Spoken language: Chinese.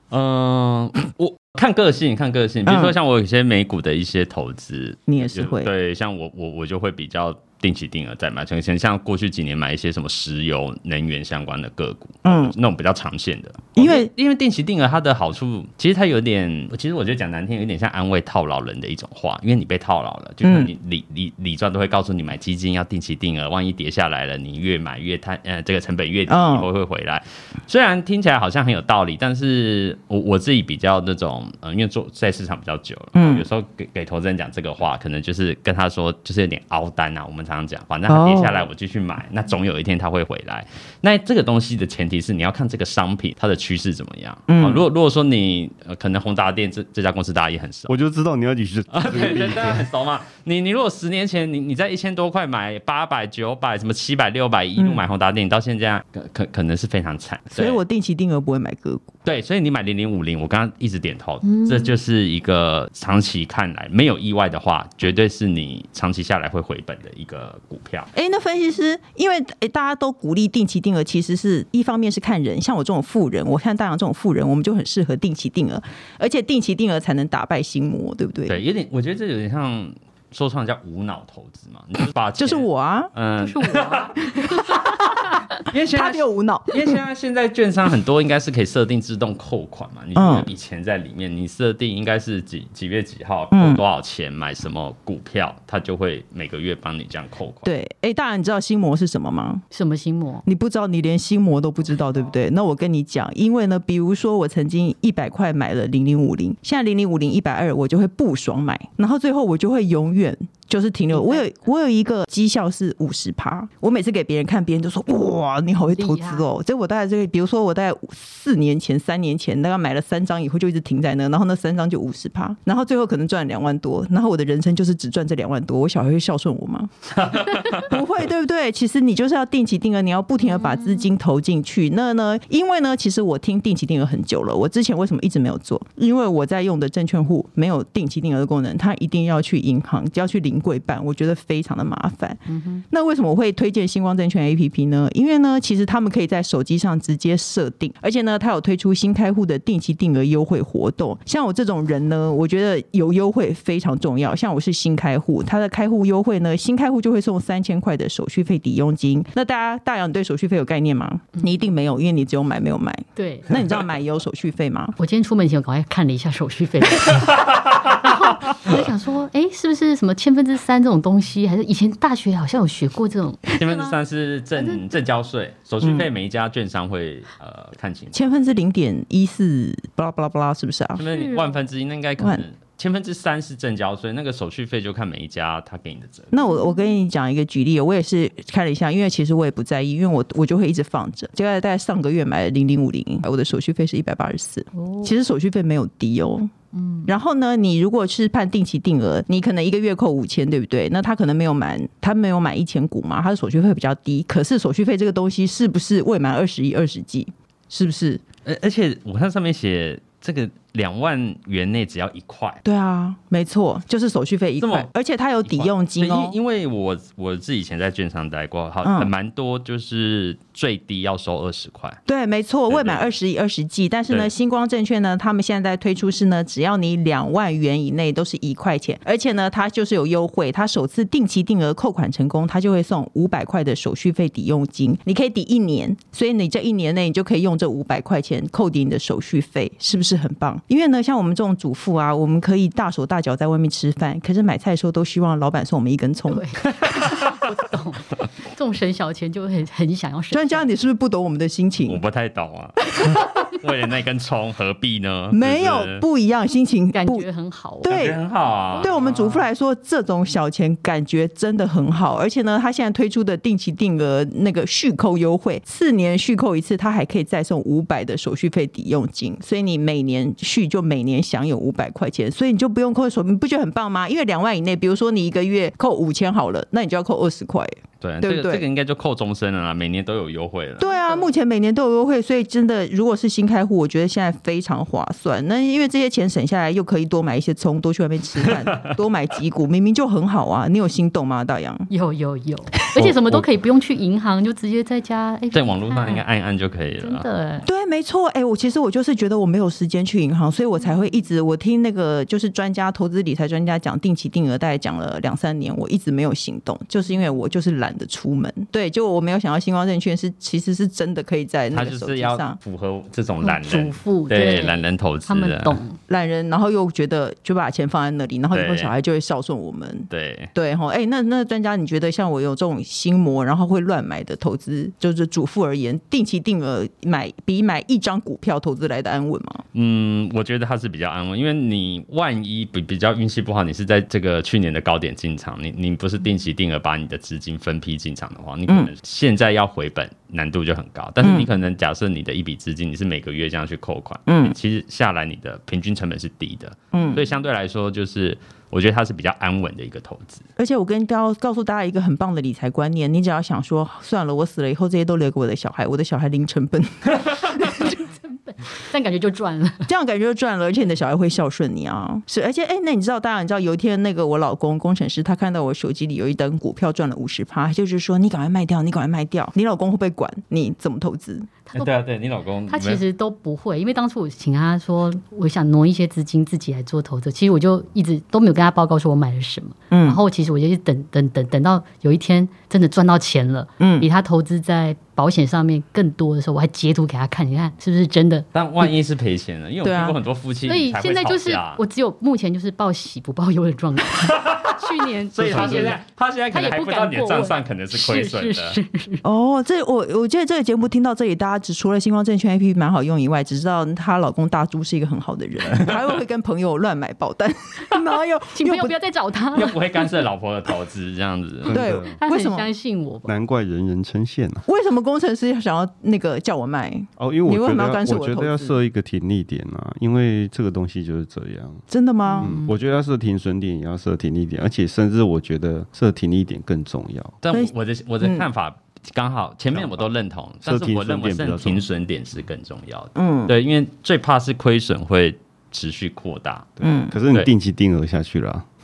嗯、我看个性，看个性。比如说嗯像我有些美股的一些投资，你也是会，对，像我我我就会比较定期定额在买，像像过去几年买一些什么石油、能源相关的个股，嗯，那种比较长线的。哦因为因为定期定额它的好处，其实它有点，其实我觉得讲难听，有点像安慰套牢人的一种话，因为你被套牢了，就嗯像你理理理专都会告诉你买基金要定期定额，万一跌下来了，你越买越贪，呃，这个成本越低，嗯以后会回来。虽然听起来好像很有道理，但是我我自己比较那种，呃，因为做在市场比较久了，嗯有时候给给投资人讲这个话，可能就是跟他说，就是有点凹单啊。我们常常讲，反正它跌下来我继续买，那总有一天它会回来。那这个东西的前提是你要看这个商品它的趋势怎么样。嗯，如果如果说你、呃、可能宏达电这这家公司大家也很熟，我就知道你要你是 啊，对对，大家很熟嘛。你你如果十年前你你在一千多块买八百、九百、什么七百、六百一路买宏达电，你到现在可可可能是非常惨。嗯所以对我定期定额不会买个股。对，所以你买零零五零，我刚刚一直点头，嗯这就是一个长期看来没有意外的话，绝对是你长期下来会回本的一个股票。哎，那分析师，因为诶大家都鼓励定期定额，其实是一方面是看人，像我这种富人，我看大洋这种富人，我们就很适合定期定额，而且定期定额才能打败心魔，对不对？对，有点，我觉得这有点像说唱叫无脑投资嘛，你就是把就是钱，我啊，嗯，就是我、啊，因为现他在比。我无脑，因为现在现在券商很多应该是可以设定自动扣款嘛，你嗯有一笔钱在里面，你设定应该是几几月几号嗯扣多少钱买什么股票，它就会每个月帮你这样扣款。对，哎，大洋，你知道心魔是什么吗？什么心魔？你不知道，你连心魔都不知道，对不对？那我跟你讲，因为呢，比如说我曾经一百块买了零零五零，现在零零五零一百二，我就会不爽买，然后最后我就会永远。就是停留，我有我有一个绩效是五十趴，我每次给别人看，别人就说哇，你好会投资哦。这我大概这个，比如说我大概四年前、三年前，大概买了三张以后就一直停在那，然后那三张就五十趴，然后最后可能赚两万多，然后我的人生就是只赚这两万多，我小孩会孝顺我吗？ 不会，对不对？其实你就是要定期定额，你要不停的把资金投进去。那呢，因为呢，其实我听定期定额很久了，我之前为什么一直没有做？因为我在用的证券户没有定期定额的功能，它一定要去银行，就要去临柜办，我觉得非常的麻烦。那为什么我会推荐星光证券 A P P 呢？因为呢，其实他们可以在手机上直接设定，而且呢，它有推出新开户的定期定额优惠活动。像我这种人呢，我觉得有优惠非常重要。像我是新开户，它的开户优惠呢，新开户就会送三千块的手续费抵佣金。那大家大洋，你对手续费有概念吗？你一定没有，因为你只有买没有卖。对，那你知道买也有手续费吗？我今天出门前，我赶快看了一下手续费。 然后我就想说，哎、是不是什么千分之三这种东西？还是以前大学好像有学过这种？千分之三是啊正正交税，手续费每一家券商会呃看情况。千分之零点一四，巴拉巴拉巴拉，是不是哦啊千？分之万分之一，那应该可能千分之三是正交税，那个手续费就看每一家他给你的折。那我我跟你讲一个举例，我也是看了一下，因为其实我也不在意，因为我我就会一直放着。结果大概上个月买了零零五零，我的手续费是一百八十四，其实手续费没有低哦。嗯，然后呢，你如果是判定期定额，你可能一个月扣五千，对不对？那他可能没有满，他没有满一千股嘛，他的手续费比较低。可是手续费这个东西是不是未满二十一、二十几？是不是？而而且我看上面写这个两万元内只要一块。对啊，没错，就是手续费一这块么，而且它有抵用金对哦因。因为我我自己以前在券商待过，好，嗯蛮多就是最低要收二十块。对，没错，对未满对二十一、二十季，但是呢，对星光证券呢，他们现在在推出是呢，只要你两万元以内都是一块钱，而且呢，它就是有优惠，它首次定期定额扣款成功，它就会送五百块的手续费抵用金，你可以抵一年，所以你这一年内你就可以用这五百块钱扣抵你的手续费，是不是很棒？因为呢，像我们这种主妇啊，我们可以大手大脚在外面吃饭，可是买菜的时候都希望老板送我们一根葱。对，我懂，这种省小钱就很很想要省。专家，你是不是不懂我们的心情？我不太懂 啊，为了那根葱何必呢？没有是不一样，心情感不觉很好、哦，不是对感觉很好啊。对我们主妇来说，这种小钱感觉真的很好，而且呢，他现在推出的定期定额那个续扣优惠，四年续扣一次，他还可以再送五百的手续费抵用金，所以你每年续就每年享有五百块钱，所以你就不用扣手，你不觉得很棒吗？因为两万以内，比如说你一个月扣五千好了，那你就要扣二十块。对，对这不个对这个应该就扣终身了啦，每年都有优惠了。对啊，目前每年都有优惠，所以真的，如果是新开户，我觉得现在非常划算。那因为这些钱省下来，又可以多买一些葱，多去外面吃 饭，多买几股，明明就很好啊！你有心动吗，大洋？ 有有有，而且什么都可以不用去银行，就直接在家。哎，哦在网络上应该啊看按一按就可以了真啦。的哎对，没错。哎、我其实我就是觉得我没有时间去银行，所以我才会一直我听那个就是专家、投资理财专家讲定期定额，大概讲了两三年，我一直没有行动，就是因为我就是懒得出门。对，就我没有想到星光证券是其实是真的可以在那他个就手是机要上符合这种懒主人，妇对懒啊人投他资们的，懂，懒人，然后又觉得就把钱放在那里，然后以后对小孩就会孝顺我们。对。对哈，哎、那那专家，你觉得像我有这种心魔，然后会乱买的投资，就是主妇而言，定期定额买比买一张股票投资来的安稳吗？嗯，我觉得它是比较安稳，因为你万一比比较运气不好，你是在这个去年的高点进场，你你不是定期定额把你的资金分批进场的话，你嗯可能现在要回本难度就很高。但是你可能假设你的一笔资金你是每个月这样去扣款，嗯嗯，其实下来你的平均成本是低的，嗯，所以相对来说就是我觉得它是比较安稳的一个投资。而且我跟告告诉大家一个很棒的理财观念，你只要想说，算了，我死了以后这些都留给我的小孩，我的小孩零成本，但感觉就赚嗯了。这样感觉就赚了，而且你的小孩会孝顺你啊。是，而且哎、那你知道，当然你知道，有一天那个我老公工程师，他看到我手机里有一单股票赚了五十趴，他就是说你赶快卖掉，你赶快卖掉。你老公会不会管你怎么投资？他都对啊，对你老公他其实都不会，因为当初我请他说，我想挪一些资金自己来做投资，其实我就一直都没有跟他报告说我买了什么。嗯然后其实我就一直等等等等到有一天真的赚到钱了，嗯比他投资在保险上面更多的时候，我还截图给他看，你看是不是真的？但万一是赔钱了，因为我对啊听过很多夫妻所以才会现在就是吵架啊我只有目前就是报喜不报忧的状态。 去年，所以他现在他现在可他也能还不知道敢你的过账问，上可能是亏损的。是是是，哦，这我我觉得这个节目听到这里，大家只除了星光证券 A P P 蛮好用以外，只知道她老公大猪是一个很好的人，还会跟朋友乱买保单，哪有？请朋友又不要再找他又了。不会干涉老婆的投资这样 子。对真的他为很什么相信我吧？难怪人人称羡啊！为什么工程师想要那个叫我卖？哦，因为我你为觉什么得要干涉我我的觉投得要资设一个停利点啊，因为这个东西就是这样。真的吗？嗯，我觉得要设停损点，也要设停利点，而且甚至我觉得设停利点更重要。但所我以我的我的看法刚好前面我都认同，但设是停我认为损点比是较重要停损点是更重要的。嗯对，因为最怕是亏损会持续扩大，嗯，可是你对定期定额下去了啊，